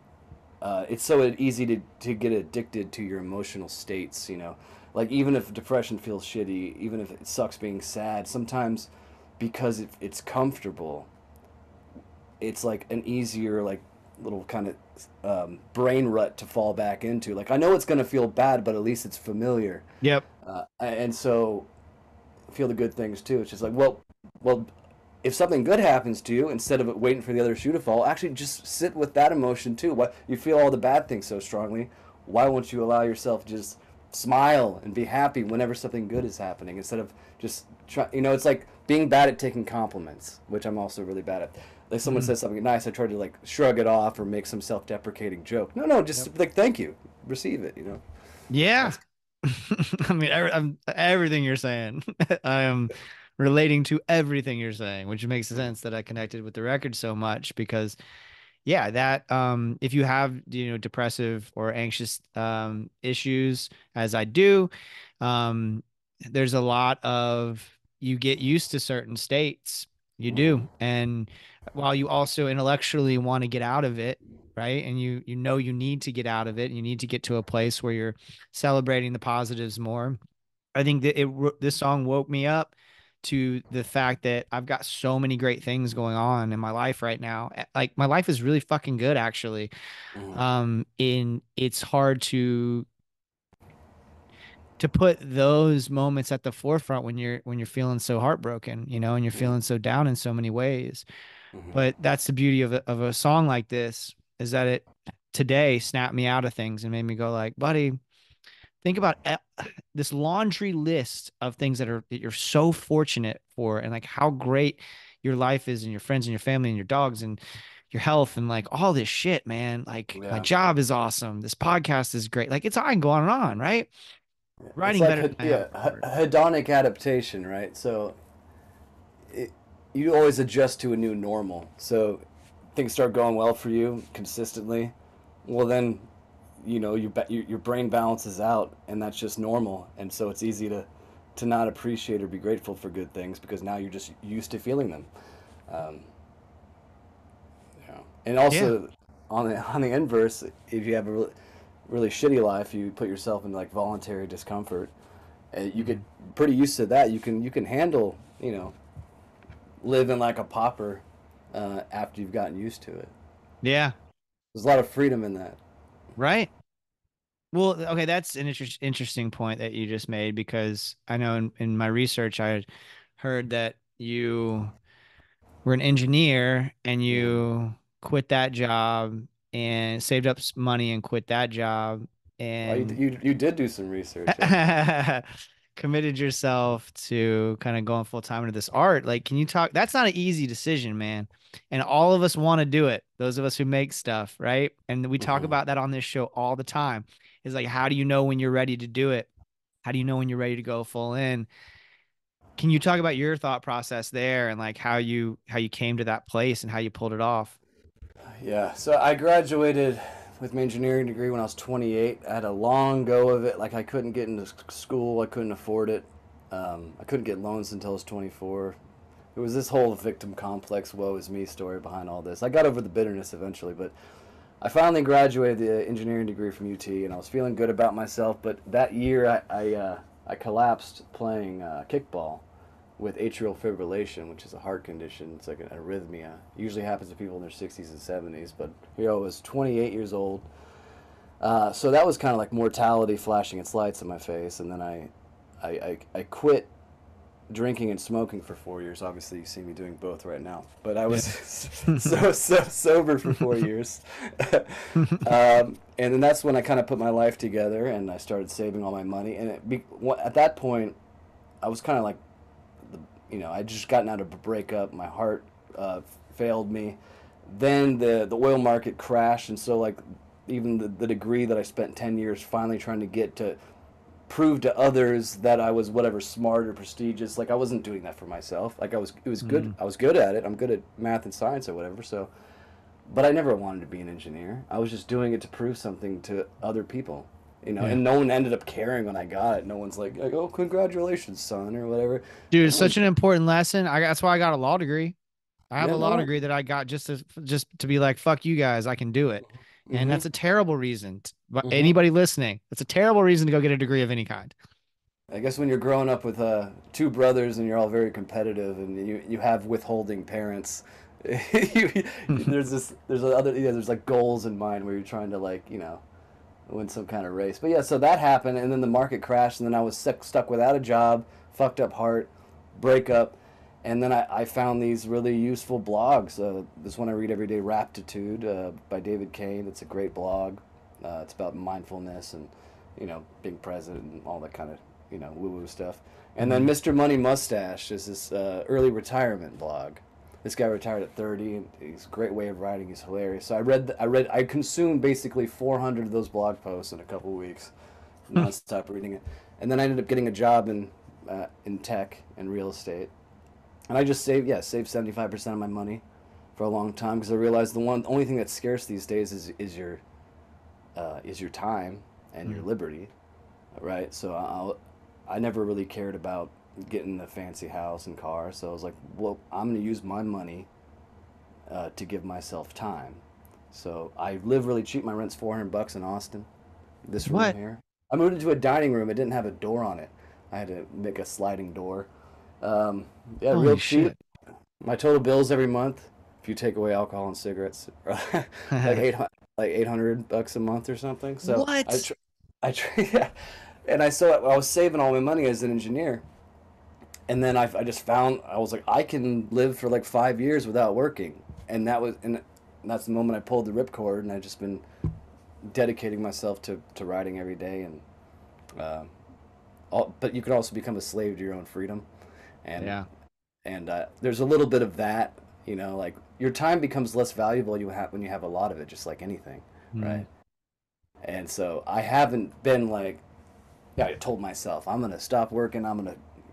Uh, it's so easy to, to get addicted to your emotional states you know. Like even if depression feels shitty even if it sucks being sad sometimes because it, it's comfortable it's like an easier like little kind of um, brain rut to fall back into like i know it's going to feel bad but at least it's familiar Yep. uh, and so feel the good things too. It's just like, well, well, if something good happens to you, instead of waiting for the other shoe to fall, actually just sit with that emotion too. What you feel all the bad things so strongly, why won't you allow yourself to just smile and be happy whenever something good is happening instead of just try, you know, it's like being bad at taking compliments, which I'm also really bad at. Like someone says something nice, I try to like shrug it off or make some self-deprecating joke. No, no, just like thank you, receive it. You know. Yeah. I mean, every, I'm, everything you're saying, I am relating to everything you're saying, which makes sense that I connected with the record so much because, yeah, that um, if you have you know depressive or anxious um, issues, as I do, um, there's a lot of you get used to certain states. You do, and while you also intellectually want to get out of it, right? And you you know you need to get out of it. You need to get to a place where you're celebrating the positives more. I think that it this song woke me up to the fact that I've got so many great things going on in my life right now. Like my life is really fucking good actually. Mhm. Um in it's hard to to put those moments at the forefront when you're when you're feeling so heartbroken, you know, and you're feeling so down in so many ways. Mhm. But that's the beauty of a, of a song like this is that it today snapped me out of things and made me go like, buddy, think about this laundry list of things that are that you're so fortunate for and like how great your life is and your friends and your family and your dogs and your health and like all this shit, man. Like my job is awesome. This podcast is great. Like it's I can go on and on, right? Writing like better yeah, hedonic adaptation, right? So you always adjust to a new normal. So things start going well for you consistently. Well, then, you know, your your, your brain balances out, and that's just normal. And so it's easy to to not appreciate or be grateful for good things because now you're just used to feeling them. Um, yeah. And also on the on the inverse, if you have a really, really shitty life, you put yourself in like voluntary discomfort. And you get pretty used to that. You can you can handle you know living like a pauper uh, after you've gotten used to it. Yeah. There's a lot of freedom in that. Right. Well, okay, that's an inter- interesting point that you just made because I know in, in my research I heard that you were an engineer and you quit that job and saved up money and quit that job and oh, you, you, you did do some research committed yourself to kind of going full time into this art like can you talk that's not an easy decision man. And all of us want to do it those of us who make stuff right? And we talk mm-hmm. about that on this show all the time. Is like how do you know when you're ready to do it? How do you know when you're ready to go full in? Can you talk about your thought process there and like how you how you came to that place and how you pulled it off? Yeah so i graduated with my engineering degree when i was 28 i had a long go of it. Like i couldn't get into school. I couldn't afford it. Um, i couldn't get loans until i was 24 it was this whole victim complex woe is me story behind all this. I got over the bitterness eventually but I finally graduated the engineering degree from UT, and I was feeling good about myself. But that year, I I, uh, I collapsed playing uh, kickball with atrial fibrillation, which is a heart condition. It's like an arrhythmia. It usually happens to people in their 60s and 70s. But here I was 28 years old. Uh, so that was kind of like mortality flashing its lights in my face. And then I, I, I, I quit drinking and smoking for four years. Obviously, you see me doing both right now. But I was so, so sober for four years, um, and then that's when I kind of put my life together and I started saving all my money. And it be, at that point, I was kind of like, you know, I just gotten out of a breakup. My heart uh, failed me. Then the the oil market crashed, and so like even the, the degree that I spent ten years finally trying to get to prove to others that I was whatever smart or prestigious. Like I wasn't doing that for myself. Like I was, it was good. Mm. I was good at it. I'm good at math and science or whatever. So, but I never wanted to be an engineer. I was just doing it to prove something to other people. You know, yeah. and no one ended up caring when I got it. No one's like, like "Oh, congratulations, son," or whatever. Dude, it's such an important lesson. I that's why I got a law degree. I have yeah, a law no. degree that I got just to just to be like, "Fuck you guys, I can do it." and mm-hmm. that's a terrible reason. But mm-hmm. anybody listening, it's a terrible reason to go get a degree of any kind. I guess when you're growing up with uh, two brothers and you're all very competitive and you, you have withholding parents, there's this there's other yeah, there's like goals in mind where you're trying to like you know win some kind of race. But yeah, so that happened and then the market crashed and then I was stuck stuck without a job, fucked up heart, breakup and then I, I, found these really useful blogs. Uh, this one I read every day, Raptitude uh, by David Cain. It's a great blog. Uh, it's about mindfulness and you know being present and all that kind of you know woo woo stuff. And then Mr. Mm-hmm. Money Mustache is this uh, early retirement blog. This guy retired at 30, and he's a great way of writing. He's hilarious. So I read, the, I read, I consumed basically 400 of those blog posts in a couple weeks, nonstop reading it. And then I ended up getting a job in uh, in tech and real estate and I just saved, yeah, saved 75% of my money for a long time because I realized the one, the only thing that's scarce these days is, is your, uh, is your time and mm your liberty, right? So I'll, I never really cared about getting the fancy house and car. So I was like, well, I'm going to use my money uh, to give myself time. So I live really cheap. My rent's 400 bucks in Austin. This room what? here. I moved into a dining room. It didn't have a door on it. I had to make a sliding door. Um, yeah, Holy real cheap. Shit. My total bills every month, if you take away alcohol and cigarettes, like eight like eight hundred bucks a month or something. So what? I, tr- I tr- yeah. and I saw I was saving all my money as an engineer, and then I, I just found I was like I can live for like five years without working, and that was and that's the moment I pulled the ripcord, and I've just been dedicating myself to to writing every day, and uh, all, but you could also become a slave to your own freedom. And yeah. and uh, there's a little bit of that you know like your time becomes less valuable you have when you have a lot of it just like anything mm. right? And so i haven't been like yeah i told myself i'm gonna stop working. I'm gonna